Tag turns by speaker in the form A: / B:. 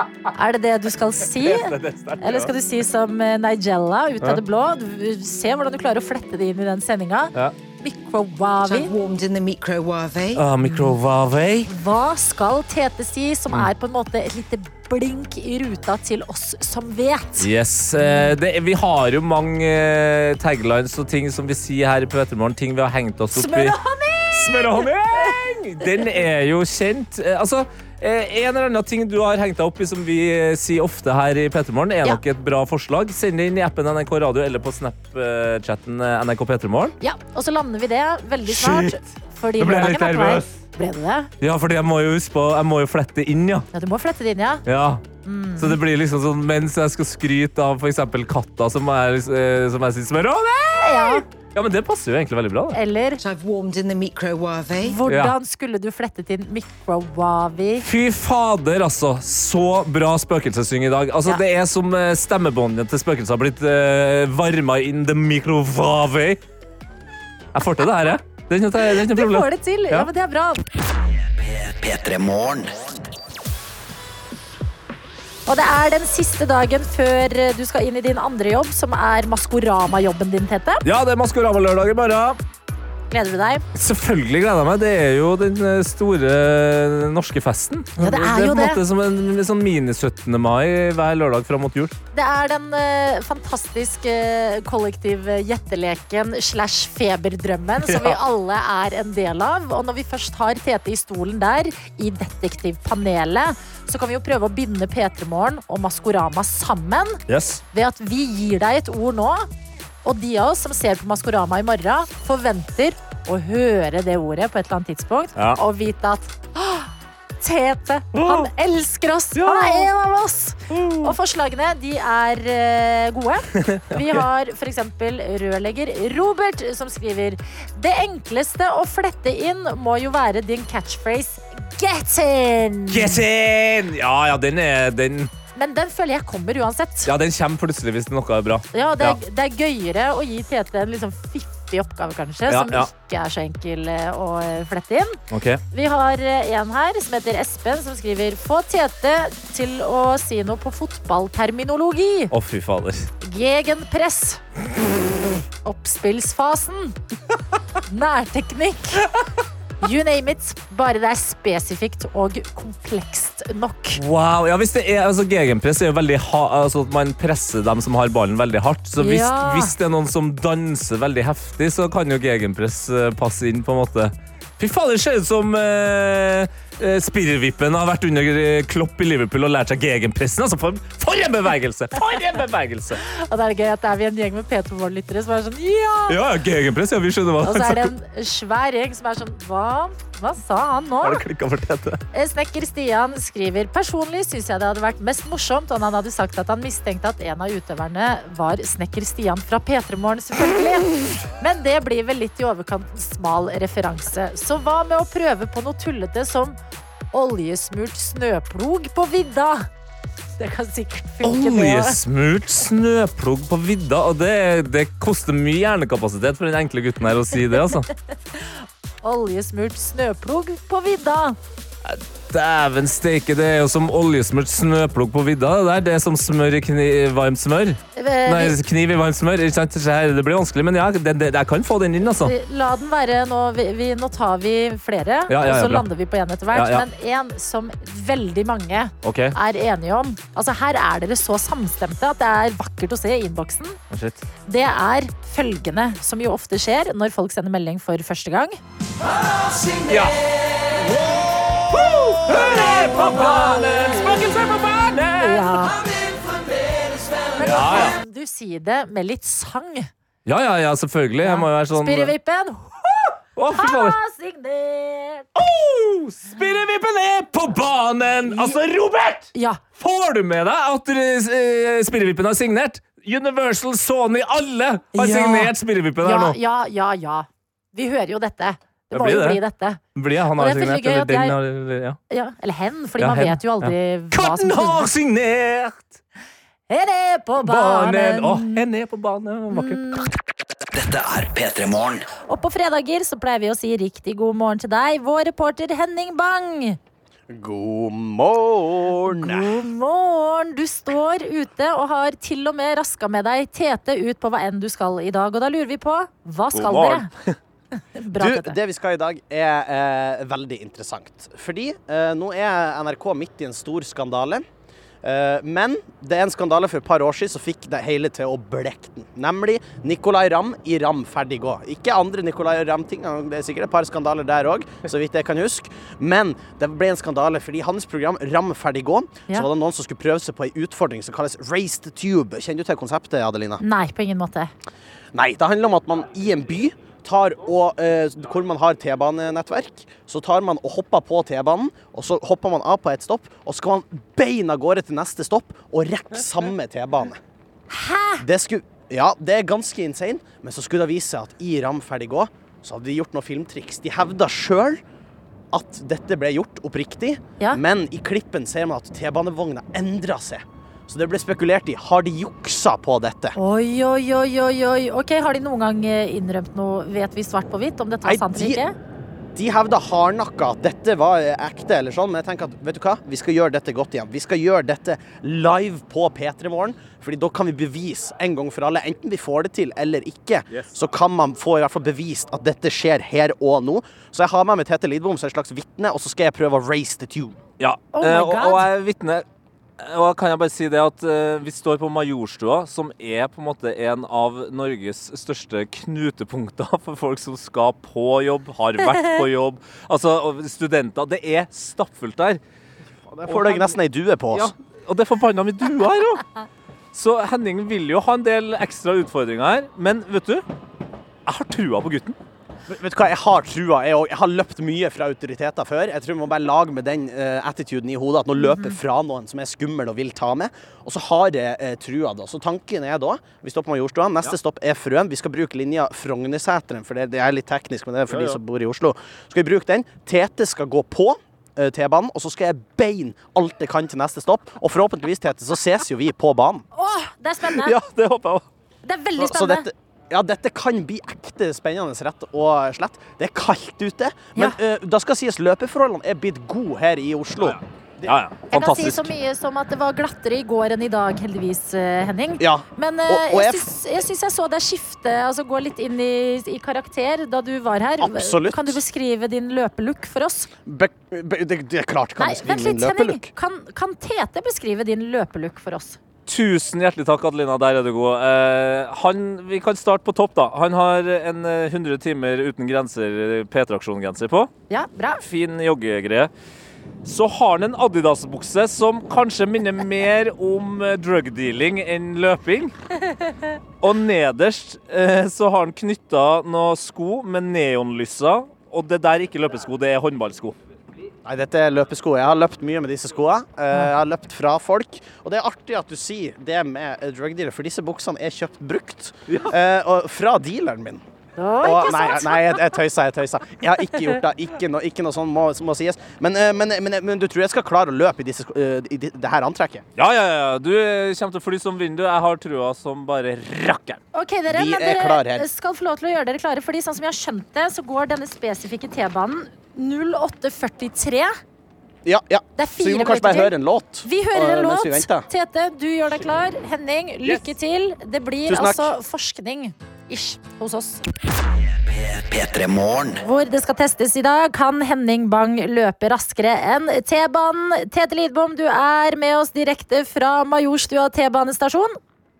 A: Er det det du skal si? Eller skal du si som Nigella ut av det blå? Se hvordan du klarer å flette det inn i den sendinga. Microwave.
B: Microwave.
C: Ah, microwave.
A: Hva skal Tete si, som er på en måte et lite blink i ruta til oss som vet?
C: Yes, eh, det, Vi har jo mange eh, taglines og ting som vi sier her i P3morgen. Ting vi har hengt oss opp i.
A: Smør og honning!
C: Den er jo kjent. Eh, altså, en eller annen ting du har hengt deg opp i som vi eh, sier ofte her i P3morgen, er
A: Ja.
C: nok et bra forslag. Send det inn i appen NRK Radio eller på Snap-chatten eh, NRK P3morgen.
A: Ja, og så lander vi det veldig snart.
C: Shit.
A: Fordi
C: Nå ble jeg litt
A: er
C: nervøs.
A: Ble du det?
C: Ja, fordi jeg må jo huske på Jeg må jo flette inn, ja.
A: Ja, du må flette det inn, ja.
C: ja.
A: Mm.
C: Så det blir liksom sånn mens jeg skal skryte av f.eks. katta som eh, som jeg syns smør og honning!
A: ja.
C: Ja, men det passer jo egentlig veldig bra. Da.
A: Eller
B: I've warmed in the microwave.
A: hvordan skulle du flettet inn microwave?
C: Fy fader, altså. Så bra spøkelsessyng i dag. Altså,
A: Ja.
C: Det er som stemmebåndene til spøkelser har blitt uh, varma in the microwave. Jeg får til det her, jeg. Det er ikke noe, er noe
A: Du får det til! Ja,
C: Ja.
A: men det er bra.
D: P3 Morgen.
A: Og det er den siste dagen før eh, du skal inn i din andre jobb, som er Maskorama-jobben din, Tete.
C: Ja, det er Maskorama-lørdag i morgen.
A: Gleder du deg?
C: Selvfølgelig gleder jeg meg. Det er jo den eh, store eh, norske festen.
A: Ja, det er
C: på
A: jo
C: en
A: det.
C: måte som en sånn mini-17. mai hver lørdag fram mot jul.
A: Det er den uh, fantastiske kollektiv-gjetteleken slash feberdrømmen som vi alle er en del av. Og når vi først har Tete i stolen der, i Detektivpanelet, så kan vi jo prøve å binde P3 Morgen og Maskorama sammen
C: Yes.
A: ved at vi gir deg et ord nå. Og de av oss som ser på Maskorama i morgen, forventer å høre det ordet på et eller annet tidspunkt
C: Ja.
A: og vite at Tete, han elsker oss! Han er en av oss! Og forslagene de er eh, gode. Vi har f.eks. rørlegger Robert som skriver Det enkleste å flette inn må jo være din catchphrase Get in!
C: Get in! Ja, ja, den er den,
A: Men den føler jeg kommer uansett.
C: ja, den kommer plutselig hvis noe er bra.
A: Ja, det, er, det er gøyere å gi Tete en liksom fiffig oppgave, kanskje,
C: Ja,
A: som
C: ja.
A: ikke er så enkel eh, å eh, flette inn.
C: Okay.
A: Vi har eh, en her som heter Espen, som skriver Få Tete til å si noe på fotballterminologi.
C: Å, fy fader.
A: Gegenpress. Oppspillsfasen. Nærteknikk. You name it. Bare det er spesifikt og komplekst nok.
C: Wow, ja, hvis det er, altså Gegenpress er jo veldig ha, altså at man presser dem som har ballen, veldig hardt. Så hvis,
A: Ja.
C: hvis det er noen som danser veldig heftig, så kan jo gegenpress eh, passe inn. på en måte. Fy faen, det ser ut som uh, Spirrevippen har vært under eh, Klopp i Liverpool og lært seg gegenpressen. Altså, for, for en bevegelse! For en bevegelse!
A: Og det er gøy at det er vi en gjeng med P2 Morgen-lyttere som er sånn ja!
C: Ja, gegenpress, ja, vi skjønner hva
A: Og så er det en svær gjeng som er sånn Hva? Hva sa han nå?
C: Har det klikket for tete?
A: Eh, Snekker Stian skriver Personlig synes jeg det hadde vært mest morsomt om han hadde sagt at han mistenkte at en av utøverne var Snekker Stian fra P3 Morgen, selvfølgelig. Men det blir vel litt i overkant smal referanse. Så hva med å prøve på noe tullete som oljesmurt snøplog på vidda? Det kan sikkert funke, det.
C: Oljesmurt snøplog på vidda. Og det, det koster mye hjernekapasitet for den enkle gutten her å si det, altså.
A: Oljesmurt snøplog på vidda.
C: Dæven steike, det er jo som oljesmurt snøplog på vidda. Det er det som smør i varmt smør.
A: Eh,
C: Nei, kniv i varmt smør. Det blir vanskelig, men ja, det, det, jeg kan få den inn, altså.
A: La den være nå. Vi, nå tar vi flere,
C: Ja, ja, ja,
A: og så lander vi på en etter hvert. Men en som veldig mange
C: okay.
A: er enige om. Altså Her er dere så samstemte at det er vakkert å se i innboksen.
C: oh.
A: Det er følgende, som jo ofte skjer når folk sender melding for første gang.
C: Ja. Hurra på banen! Spøkelser på banen!
A: Ja. Men
C: Ja, ja.
A: kan du si det med litt sang?
C: Ja, ja, ja, selvfølgelig. Jeg må jo være sånn
A: Spirrevippen
C: Å, fy fader.
A: har signert!
C: Oh, Spirrevippen er på banen! Altså, Robert!
A: Ja.
C: Får du med deg at uh, Spirrevippen har signert? Universal, Sony, alle har
A: Ja.
C: signert Spirrevippen her
A: Ja,
C: nå.
A: ja, ja, ja. Vi hører jo dette. Det må jo
C: det.
A: bli dette.
C: Blir han har
A: det er
C: signert, eller den har eller- ja.
A: Ja, eller hen, fordi
C: Ja,
A: man
C: hen,
A: vet jo aldri hva som
C: Katten har signert!
A: Hen er på
C: Banen! Å, oh, hen er på banen. Vakkert.
D: Dette er P3 Morgen.
A: Og på fredager så pleier vi å si riktig god morgen til deg, vår reporter Henning Bang.
E: God morgen!
A: God morgen! Du står ute og har til og med raska med deg Tete ut på hva enn du skal i dag. Og da lurer vi på hva skal
E: morgen.
A: dere? Bra,
E: Du, det vi skal i dag er eh, veldig interessant. Fordi eh, nå er NRK midt i en stor skandale. Eh, men det er en skandale for et par år siden som fikk det hele til å blekke den. Nemlig Nicolay Ramm i Ram ferdig gå. Ikke andre Nicolay Ramm-ting, det er sikkert et par skandaler der òg, så vidt jeg kan huske. Men det ble en skandale fordi hans program Ram ferdig gå,
A: Ja.
E: så var det noen som skulle prøve seg på ei utfordring som kalles Race the Tube. Kjenner du til konseptet, Adelina?
A: Nei, på ingen måte.
E: Nei, det handler om at man i en by tar og, eh, hvor man har T-banenettverk, så tar man og hopper på T-banen, og så hopper man av på et stopp, og så skal man beina av gårde til neste stopp og rekke samme T-bane. Hæ?! Det skulle Ja, det er ganske insane, men så skulle det vise seg at i Ram ferdig gå, så hadde de gjort noe filmtriks. De hevda sjøl at dette ble gjort oppriktig,
A: Ja.
E: men i klippen ser man at T-banevogna endra seg. Så det ble spekulert i har de juksa på dette.
A: Oi, oi, oi, oi, oi. Ok, Har de noen gang eh, innrømt noe, vet vi svart på hvitt, om dette var sant eller
E: de-
A: ikke?
E: De hevda hardnakka at dette var eh, ekte, eller sånn, men jeg tenker at vet du hva, vi skal gjøre dette godt igjen. Vi skal gjøre dette live på P3 Morgen, fordi da kan vi bevise en gang for alle, enten vi får det til eller ikke, så kan man få i hvert fall bevist at dette skjer her og nå. Så jeg har med meg Tete Lidbom som et slags vitne, og så skal jeg prøve å race the tune.
C: Ja,
A: Oh my
C: eh, og, og jeg er vitne og kan jeg bare si det at uh, Vi står på Majorstua, som er på en måte en av Norges største knutepunkter for folk som skal på jobb, har vært på jobb. Altså, studenter. Det er stappfullt der.
E: Der får du nesten ei due på oss.
C: Ja, og det er forbanna mye duer her òg. Så Henning vil jo ha en del ekstra utfordringer her. Men vet du, jeg har trua på gutten.
E: Vet du hva, jeg har trua. Jeg, jeg har løpt mye fra autoriteter før. Jeg tror vi må bare lage med den uh, attituden i hodet at nå løper jeg fra noen som er skummel og vil ta med. Og så har jeg uh, trua, da. Så tanken er da Vi stopper med Majorstua. Neste stopp er Frøen. Vi skal bruke linja Frognerseteren, for det, det er litt teknisk, men det er for
C: Ja, ja.
E: de som bor i Oslo. Skal vi bruke den? Tete skal gå på. eh, T-banen, og så skal jeg beine alt jeg kan til neste stopp. Og forhåpentligvis, Tete, så ses jo vi på banen.
A: Åh, det er spennende!
C: Ja, det håper jeg òg.
A: Det er veldig
E: Så, så dette, ja, dette kan bli ekte spennende, rett og slett. Det er kaldt ute, men eh, da skal sies løpeforholdene er blitt gode her i Oslo.
C: Ja, ja.
A: Jeg kan si så mye som at det var glattere i går enn i dag, heldigvis, eh, Henning.
E: Ja.
A: Men uh,
E: Og- og
A: jeg syns jeg, syns jeg så deg skifte, altså gå litt inn i, i karakter da du var her.
E: Absolutt.
A: Kan du beskrive din løpelook for oss?
E: Be, be, det, det er klart kan
A: Nei,
E: jeg
A: vent
E: skrive min
A: litt, Henning. Kan, kan Tete beskrive din løpelook for oss?
C: Tusen hjertelig takk, Adelina. Der er du god. Eh, han, vi kan starte på topp, da. Han har en eh, 100 timer uten grenser P-traksjon-genser på.
A: Ja, bra.
C: Fin joggegreie. Så har han en Adidas-bukse som kanskje minner mer om drugdealing drug-dealing enn løping. Og nederst eh, så har han knytta noen sko med neonlysser. Og det der er ikke løpesko, det er håndballsko.
E: Nei, dette er løpesko. Jeg har løpt mye med disse skoene. Eh, Jeg har løpt fra folk. Og det er artig at du sier det med eh, drug dealer, for disse buksene er kjøpt brukt. ja. og fra dealeren min.
A: Å,
E: Og, nei, nei, jeg, jeg tøysa, jeg tøysa. Jeg har ikke gjort det. Ikke, noe- ikke noe sånn må, må sies. Men, eh, men, men, men du tror jeg skal klare å løpe i, disse, eh, i det her antrekket?
C: Ja, ja, ja. Du eh, kommer til å fly som vindu. Jeg har trua som bare rakkeren.
A: Ok, dere,
E: Vi
A: men
E: er
A: dere skal få lov til å gjøre dere klare, fordi sånn som jeg har skjønt det, så går denne spesifikke T-banen 0843.
E: Ja, ja.
A: Det er
E: Så vi må kanskje bare høre en låt?
A: Vi hører en
E: vi
A: låt. Tete, du gjør deg klar. Henning, lykke til. Det blir altså forskning ish hos oss. Hvor det skal testes i dag, kan Henning Bang løpe raskere enn T-banen. Tete Lidbom, du er med oss direkte fra Majorstua T-banestasjon.